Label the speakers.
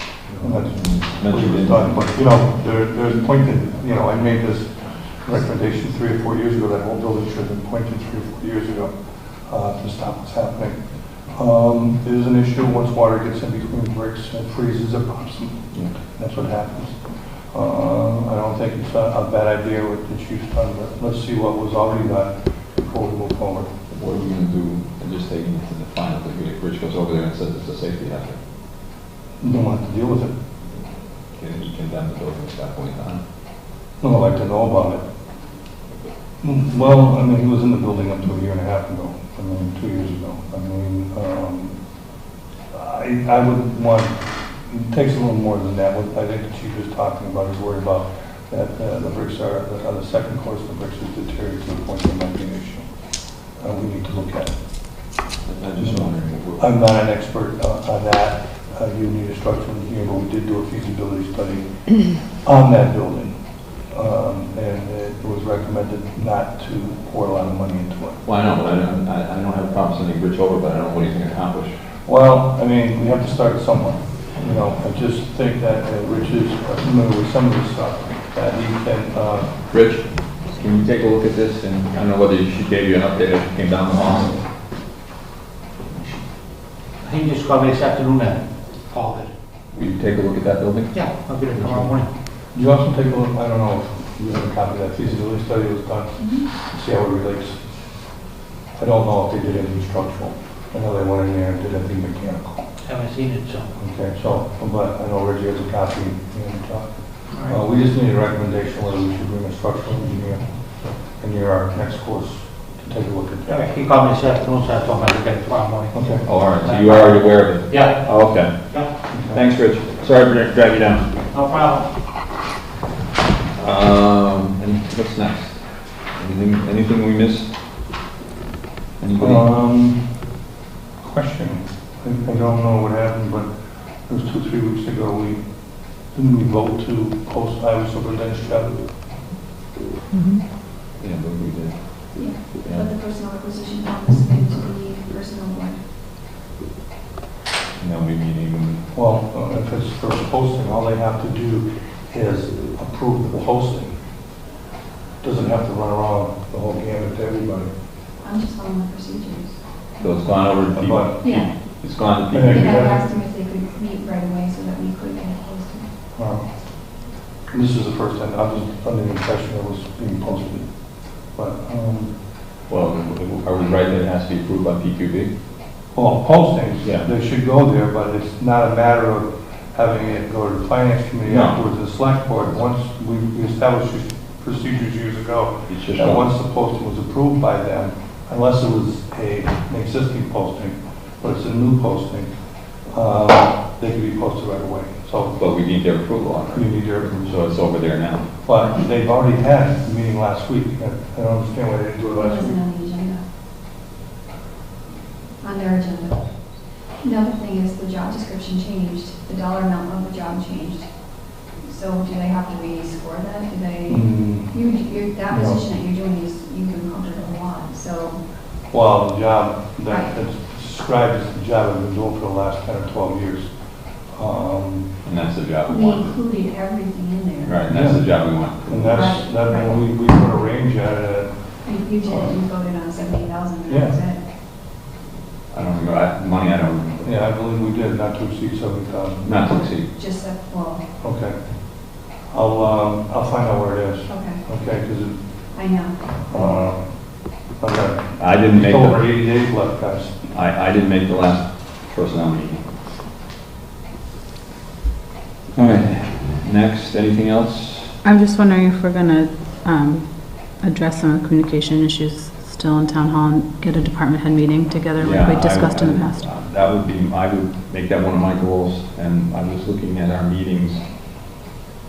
Speaker 1: And that's what was done, but, you know, there, there's pointed, you know, I made this recommendation three or four years ago, that whole building should have been pointed three or four years ago, uh, to stop what's happening. Um, there's an issue, once water gets in between bricks, it freezes, it pops, and that's what happens. Uh, I don't think it's a, a bad idea what the chief's done, but let's see what was already done before we move forward.
Speaker 2: What are we gonna do, and just taking it to the final, if Rich goes over there and says it's a safety hazard,
Speaker 1: You don't have to deal with it,
Speaker 2: can he condemn the building at that point on?
Speaker 1: no one like to know about it. Mm, Well, I mean, he was in the building up to a year and a half ago, I mean, two years ago. I mean, um, I, I would want, it takes a little more than that, what I think the chief is talking about, is worried about that uh, the bricks are, the- on the second course, the bricks is deteriorating to the point there might be an issue. Uh, we need to look at it.
Speaker 2: I'm just wondering if we're,
Speaker 1: I'm not an expert uh, on that. Uh, You need a structural engineer, but we did do a feasibility study on that building. Um, And it was recommended not to pour a lot of money into it.
Speaker 2: well, I know, but I don't, I, I don't have a problem sending Rich over, but I don't know what he's gonna accomplish.
Speaker 1: Well, I mean, we have to start somewhere. You know, I just think that uh, Rich is familiar with some of this stuff, that he can, uh,
Speaker 2: Rich, can you take a look at this, and I don't know whether she gave you an update as she came down the hall?
Speaker 3: He just called me this afternoon and called it.
Speaker 2: Will you take a look at that building?
Speaker 3: Yeah, I'll get it tomorrow morning.
Speaker 1: you also take a look, I don't know if you have a copy of that feasibility study that was done, see how it relates. I don't know if they did anything structural. I know they went in there and did anything mechanical.
Speaker 3: Haven't seen it, so.
Speaker 1: Okay, so, but I know Reggie has a copy, and, uh,
Speaker 3: All
Speaker 1: uh,
Speaker 3: right.
Speaker 1: we just need a recommendation whether we should bring a structural engineer in your our next course to take a look at
Speaker 3: All
Speaker 1: that.
Speaker 3: right, He called me this afternoon, so I told him I'd get it tomorrow morning.
Speaker 1: Okay.
Speaker 2: Oh, all right, so you are already aware of it?
Speaker 3: Yeah,
Speaker 2: Oh, okay.
Speaker 3: yeah,
Speaker 2: Thanks, Rich. Sorry for dragging you down.
Speaker 3: no problem.
Speaker 2: Um, and what's next? Anything, anything we missed? Anybody?
Speaker 1: Um, question, I I don't know what happened, but it was two, three weeks ago, we, didn't we vote to post highway superintendent's job?
Speaker 2: Yeah, but we did.
Speaker 4: Yeah,
Speaker 2: Yeah.
Speaker 4: But the personal acquisition office came to the personal one.
Speaker 2: And then we meet even,
Speaker 1: Well, uh, if it's for posting, all they have to do is approve the posting. Doesn't have to run around the whole gamut to everybody.
Speaker 4: I'm just following the procedures.
Speaker 2: so it's gone over to people.
Speaker 1: But
Speaker 4: Yeah,
Speaker 2: It's gone to
Speaker 1: Yeah.
Speaker 4: and
Speaker 2: people.
Speaker 4: I asked them if they could meet right away so that we could get it posted.
Speaker 1: Um, This is the first time, I was under the impression it was being posted, but, um,
Speaker 2: Well, are we right that it has to be approved by PQB?
Speaker 1: well, postings,
Speaker 2: Yeah.
Speaker 1: they should go there, but it's not a matter of having it go to the finance committee
Speaker 2: No.
Speaker 1: afterwards, the select board, once we we established these procedures years ago,
Speaker 2: It's just,
Speaker 1: that
Speaker 2: a-
Speaker 1: once the posting was approved by them, unless it was a, an existing posting, but it's a new posting, um, they could be posted right away, so
Speaker 2: but we need their approval on
Speaker 1: you
Speaker 2: it.
Speaker 1: need their approval.
Speaker 2: So it's over there now.
Speaker 1: But they've already had a meeting last week. I I don't understand why they didn't do it
Speaker 4: It
Speaker 1: last
Speaker 4: wasn't
Speaker 1: week.
Speaker 4: on the agenda. On their agenda. Another thing is the job description changed, the dollar amount of the job changed. So do they have to re-score that? Do they,
Speaker 1: Mm,
Speaker 4: you, you, that
Speaker 1: No.
Speaker 4: position that you're doing is, you can alter the law, so,
Speaker 1: Well, the job that it's described as the job I've been doing for the last 10 or 12 years. Um,
Speaker 2: And that's the job we
Speaker 4: they
Speaker 2: want.
Speaker 4: included everything in there.
Speaker 2: Right, and that's the job we want.
Speaker 1: And that's, that, and we, we put a range at it.
Speaker 4: And You did, you voted on seventy thousand,
Speaker 1: Yeah.
Speaker 4: that's it.
Speaker 2: I don't remember, I- money I don't remember.
Speaker 1: Yeah, I believe we did, not to exceed 70,000.
Speaker 2: Not to exceed.
Speaker 4: Just that, well,
Speaker 1: Okay. I'll, um, I'll find out where it is.
Speaker 4: okay,
Speaker 1: Okay, because it,
Speaker 4: I know.
Speaker 1: uh, okay.
Speaker 2: I didn't make
Speaker 1: Still
Speaker 2: the
Speaker 1: over 80 days left, guys.
Speaker 2: I, I didn't make the last personnel meeting. All right, next, anything else?
Speaker 5: I'm just wondering if we're gonna um, address some of the communication issues still in town hall and get a department head meeting together
Speaker 2: Yeah,
Speaker 5: like we
Speaker 2: I-
Speaker 5: discussed in the
Speaker 2: I-
Speaker 5: past.
Speaker 2: That would be, I would make that one of my goals, and I was looking at our meetings.